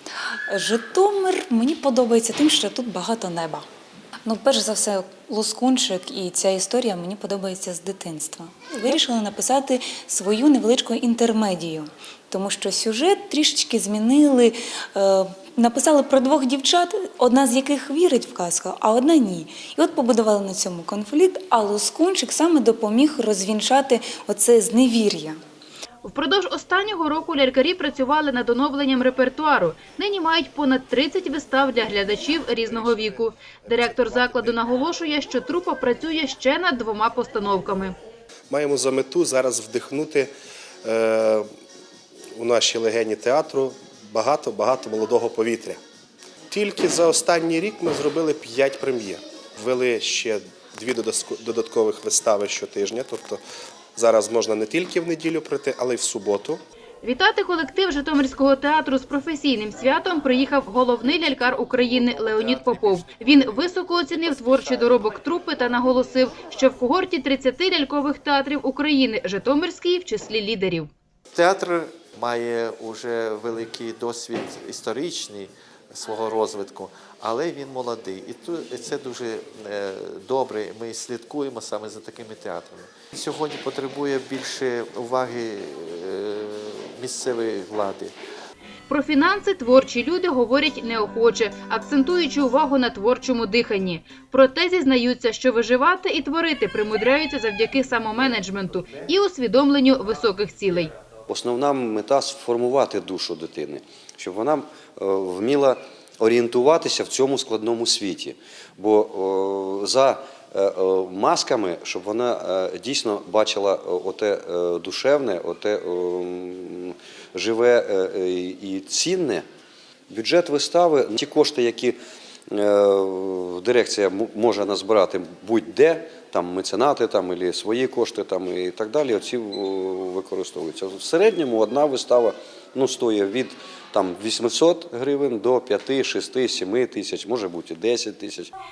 Житомир мені подобається тим, що тут багато неба. Ну, перш за все, Лоскунчик і ця історія мені подобається з дитинства. Вирішила написати свою невеличку інтермедію, тому що сюжет трішечки змінили. Е, написали про двох дівчат, одна з яких вірить в казку, а одна ні. І от побудували на цьому конфлікт, а Лоскунчик саме допоміг розвінчати оце зневір'я. Впродовж останнього року лялькарі працювали над оновленням репертуару. Нині мають понад 30 вистав для глядачів різного віку. Директор закладу наголошує, що трупа працює ще над двома постановками. Маємо за мету зараз вдихнути е, у нашій легені театру багато-багато молодого повітря. Тільки за останній рік ми зробили 5 прем'єр. Ввели ще дві додаткових вистави щотижня. Тобто зараз можна не тільки в неділю прийти, але й в суботу. Вітати колектив Житомирського театру з професійним святом приїхав головний лялькар України Леонід Попов. Він високо оцінив творчий доробок трупи та наголосив, що в когорті 30 лялькових театрів України Житомирський в числі лідерів. Театр має уже великий досвід історичний свого розвитку, але він молодий. І ту- і це дуже е, добре. Ми слідкуємо саме за такими театрами. Сьогодні потребує більше уваги е, місцевої влади. Про фінанси творчі люди говорять неохоче, акцентуючи увагу на творчому диханні. Проте зізнаються, що виживати і творити примудряються завдяки самоменеджменту і усвідомленню високих цілей. Основна мета сформувати душу дитини, щоб вона е, вміла орієнтуватися в цьому складному світі. Бо за е, е, масками, щоб вона е, дійсно бачила е, оте е, душевне, оте е, живе е, е, і цінне. Бюджет вистави, ті кошти, які е, дирекція може назбирати будь-де, там меценати, там, і свої кошти там, і так далі, оці використовуються. В середньому одна вистава ну, стоїть від там, 800 гривень до 5, 6, 7 тисяч, може бути 10 тисяч.